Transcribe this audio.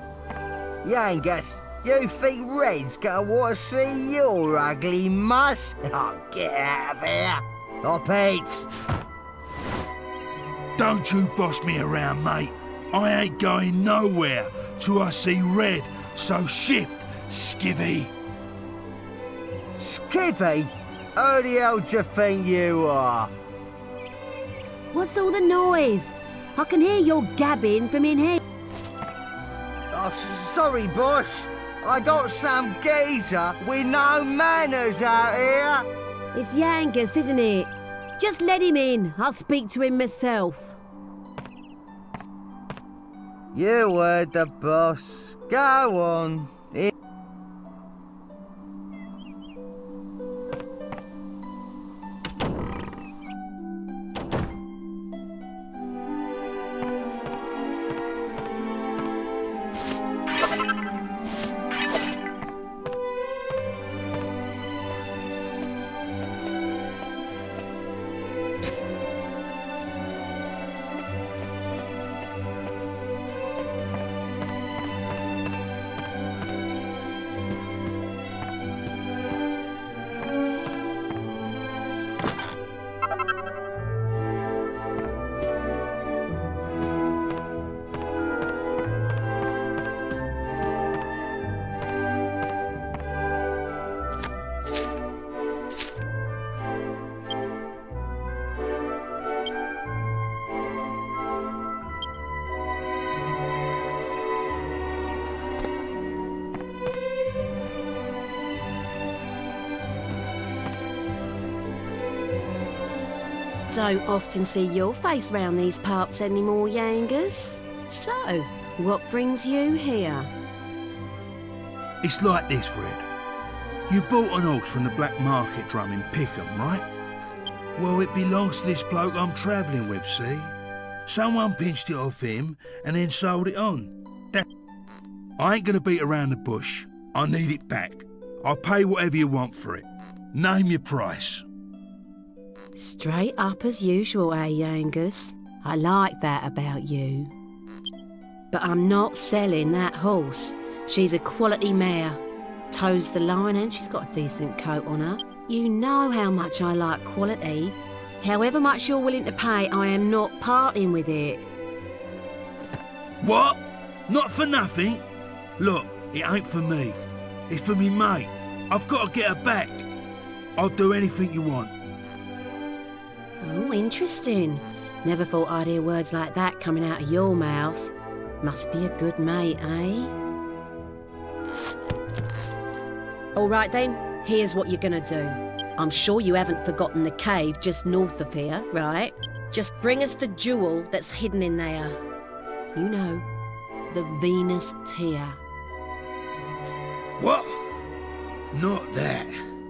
Yangus, you think Red's gonna want to see your ugly muss? Oh, get out of here! Oh, Pete! Don't you boss me around, mate. I ain't going nowhere till I see Red, so shift, skivvy. Skippy? Who the hell do you think you are? What's all the noise? I can hear your gabbing from in here. Oh, sorry, boss. I got some geezer with no manners out here. It's Yangus, isn't it? Just let him in. I'll speak to him myself. You heard the boss. Go on. Don't often see your face round these parts anymore, Yangus. So, what brings you here? It's like this, Red. You bought an horse from the black market drum in Pickham, right? Well, it belongs to this bloke I'm travelling with, see? Someone pinched it off him and then sold it on. That... I ain't gonna beat around the bush. I need it back. I'll pay whatever you want for it. Name your price. Straight up as usual, eh, Yangus? I like that about you. But I'm not selling that horse. She's a quality mare. Toes the line and she's got a decent coat on her. You know how much I like quality. However much you're willing to pay, I am not parting with it. What? Not for nothing? Look, it ain't for me. It's for me mate. I've got to get her back. I'll do anything you want. Oh, interesting. Never thought I'd hear words like that coming out of your mouth. Must be a good mate, eh? All right then, here's what you're gonna do. I'm sure you haven't forgotten the cave just north of here, right? Just bring us the jewel that's hidden in there. You know, the Venus tear. What? Not that.